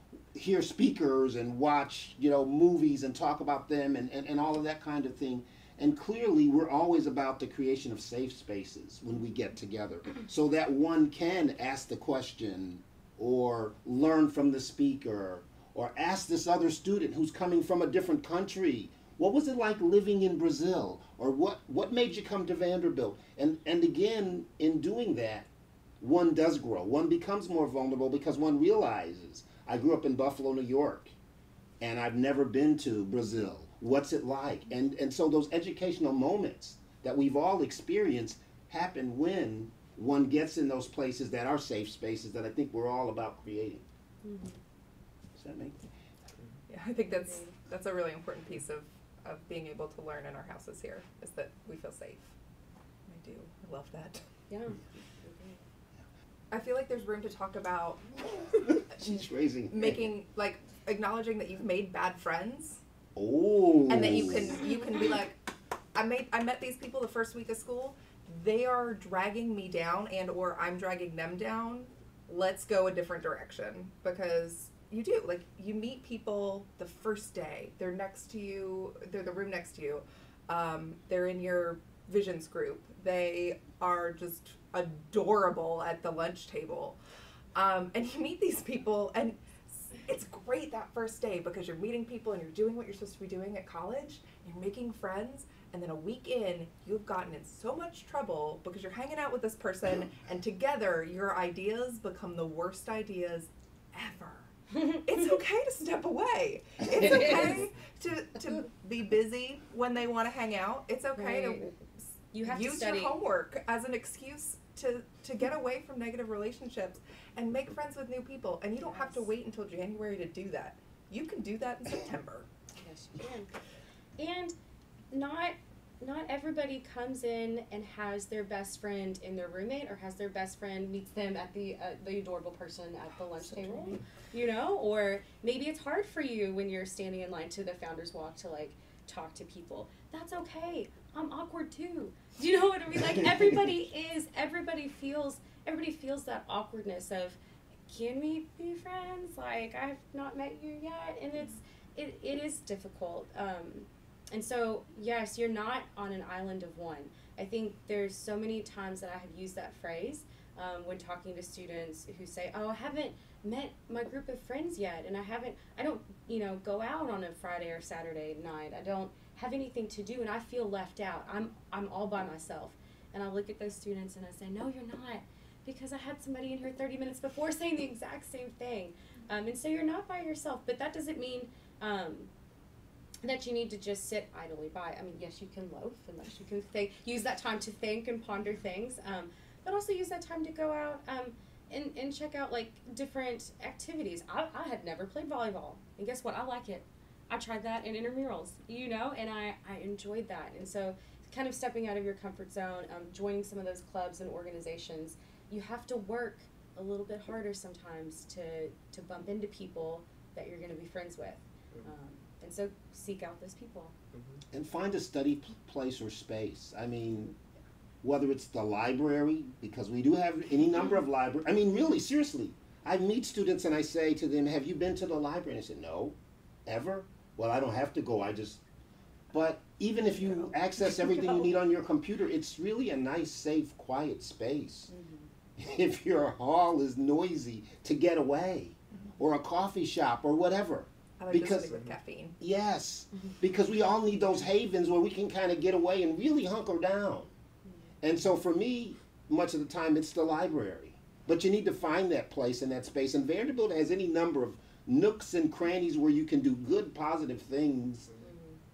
hear speakers and watch you know movies and talk about them and, and, and all of that kind of thing. And clearly we're always about the creation of safe spaces when we get together. So that one can ask the question or learn from the speaker or ask this other student who's coming from a different country what was it like living in brazil? Or what what made you come to vanderbilt? And and again in doing that one does grow. One becomes more vulnerable because one realizes i grew up in buffalo new york and i've never been to brazil what's it like and and so those educational moments that we've all experienced happen when one gets in those places that are safe spaces that i think we're all about creating mm-hmm. does that make sense? Yeah, I think that's that's a really important piece of, of being able to learn in our houses here is that we feel safe. I do. I love that. Yeah. I feel like there's room to talk about she's raising making like acknowledging that you've made bad friends oh and that you can you can be like I made I met these people the first week of school. They are dragging me down and or I'm dragging them down. Let's go a different direction because you do like you meet people the first day. They're next to you. They're the room next to you. Um, they're in your visions group. They are just adorable at the lunch table. Um, and you meet these people and it's great that first day because you're meeting people and you're doing what you're supposed to be doing at college. You're making friends, and then a week in, you've gotten in so much trouble because you're hanging out with this person, and together your ideas become the worst ideas ever. It's okay to step away. It's It okay to, to be busy when they want to hang out. It's okay Right. to You have use to study. your homework as an excuse to to get away from negative relationships and make friends with new people and you don't have to wait until january to do that. You can do that in september. Yes, you can. And not not everybody comes in and has their best friend in their roommate or has their best friend meets them at the uh, the adorable person at the lunch table you know? Or maybe it's hard for you when you're standing in line to the founders walk to like talk to people. That's okay. I'm awkward too you know what i mean? Like everybody is everybody feels everybody feels that awkwardness of can we be friends? Like i've not met you yet. And it's it, it is difficult um, and so yes you're not on an island of one. I think there's so many times that i have used that phrase um, when talking to students who say oh i haven't met my group of friends yet and I haven't I don't, you know, go out on a Friday or Saturday night. I don't have anything to do and I feel left out. I'm I'm all by myself. And I look at those students and I say, "No, you're not." Because I had somebody in here 30 minutes before saying the exact same thing. Um, and so you're not by yourself, but that doesn't mean um, that you need to just sit idly by. I mean, yes, you can loaf, unless you can think, use that time to think and ponder things, um, but also use that time to go out um, and, and check out like different activities. I, I had never played volleyball, and guess what? I like it. I tried that in intramurals, you know, and I, I enjoyed that. And so, kind of stepping out of your comfort zone, um, joining some of those clubs and organizations, you have to work a little bit harder sometimes to, to bump into people that you're going to be friends with. Um, and so seek out those people. and find a study p- place or space. I mean, whether it's the library, because we do have any number of library. I mean, really, seriously, I meet students and I say to them, "Have you been to the library?" And they said, "No, ever." Well, I don't have to go. I just. But even if you access everything you need on your computer, it's really a nice, safe, quiet space. Mm-hmm. If your hall is noisy, to get away, mm-hmm. or a coffee shop, or whatever. Like Because- with caffeine. Yes, mm-hmm. because we all need those havens where we can kind of get away and really hunker down. And so for me, much of the time, it's the library. But you need to find that place and that space. And Vanderbilt has any number of nooks and crannies where you can do good, positive things